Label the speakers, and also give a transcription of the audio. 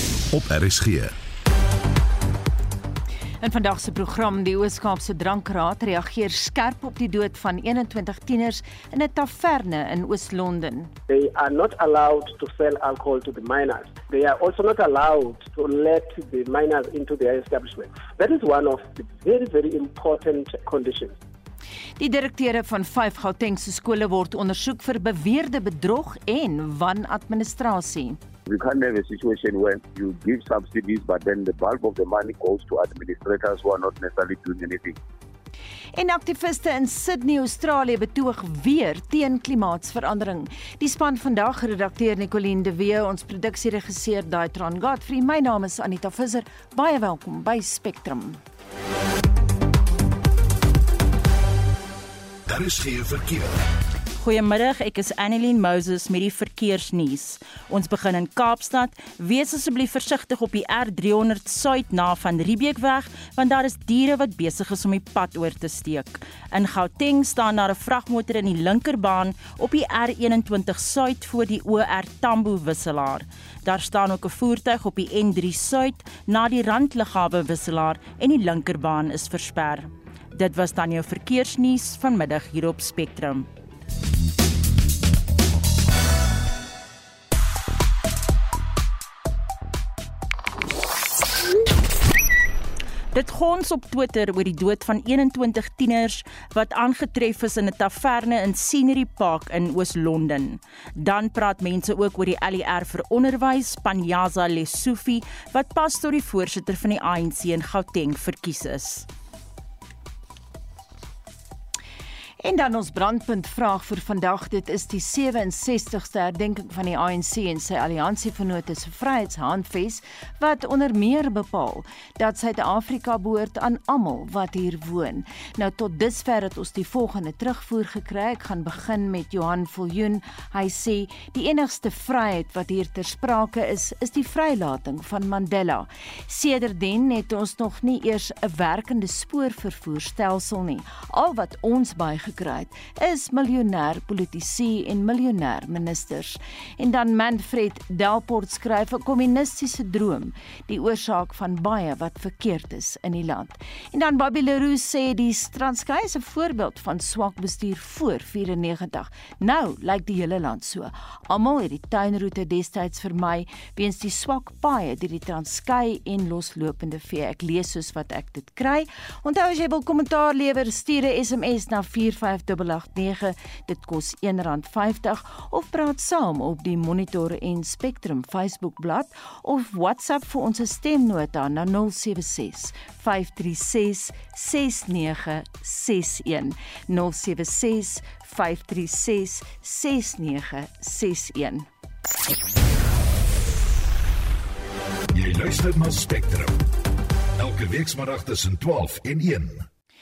Speaker 1: op RSG.
Speaker 2: In vandag se program die Oos-Kaapse Drankraad reageer skerp op die dood van 21 tieners in 'n taverne in Oos-London.
Speaker 3: They are not allowed to sell alcohol to the minors. They are also not allowed to let the minors into their establishment. That is one of the very very important conditions.
Speaker 2: Die direkteure van 5 Gautengse skole word ondersoek vir beweerde bedrog en wanadministrasie.
Speaker 4: We can't have a situation where you give subsidies, but then the bulk of the money goes to administrators who are not necessarily doing anything.
Speaker 2: En aktiviste in Sydney, Australië betoog weer teen klimaatsverandering. Die span vandag redakteur Nicoline de Wee, ons produksieregisseur Daitron Godfrey. My naam is Anita Visser. Baie welkom by Spectrum.
Speaker 1: Daar is geen verkeer.
Speaker 5: Goeiemiddag, ek is Annelien Moses met die verkeersnuus. Ons begin in Kaapstad. Wees asseblief versigtig op die R300 suid na van Riebeekweg, want daar is diere wat besig is om die pad oor te steek. In Gauteng staan daar 'n vragmotor in die linkerbaan op die R21 suid voor die OR Tambo wisselaar. Daar staan ook 'n voertuig op die N3 suid na die randliggawe wisselaar en die linkerbaan is versper. Dit was dan jou verkeersnuus vanmiddag hier op Spectrum. Dit gons op Twitter oor die dood van 21 tieners wat aangetref is in 'n taverne in Scenery Park in Oos-London. Dan praat mense ook oor die LER vir onderwys, Panyaza Lesufi, wat pas tot die voorsitter van die ANC in Gauteng verkies is.
Speaker 2: En dan ons brandpunt vraag vir vandag. Dit is die 67ste herdenking van die ANC en sy alliansievennote se Vryheidshandves wat onder meer bepaal dat Suid-Afrika behoort aan almal wat hier woon. Nou tot dusver het ons die volgende terugvoer gekry. Ek gaan begin met Johan Viljoen. Hy sê die enigste vryheid wat hier ter sprake is, is die vrylating van Mandela. Sedertdien het ons nog nie eers 'n werkende spoorvervoerstelsel nie. Al wat ons by gekry het, is miljonair politici en miljonair ministers. En dan Manfred Delport skryf 'n kommunistiese droom, die oorsaak van baie wat verkeerd is in die land. En dan Bobby Leroux sê die Transkei is 'n voorbeeld van swak bestuur voor 94. Nou lyk die hele land so. Almal het die tuinroete destyds vermy weens die swak paaie deur die Transkei en loslopende vee. Ek lees soos wat ek dit kry. Onthou as jy wil kommentaar lewer, stuur 'n SMS na 45889. Dit kos R1.50 of praat saam op die Monitor en Spectrum Facebook bladsy of WhatsApp vir ons stemnota na 076 536 6961 076 536 6961
Speaker 1: Jy luister na Spectrum. Elke weekmiddag tussen 12 en 1.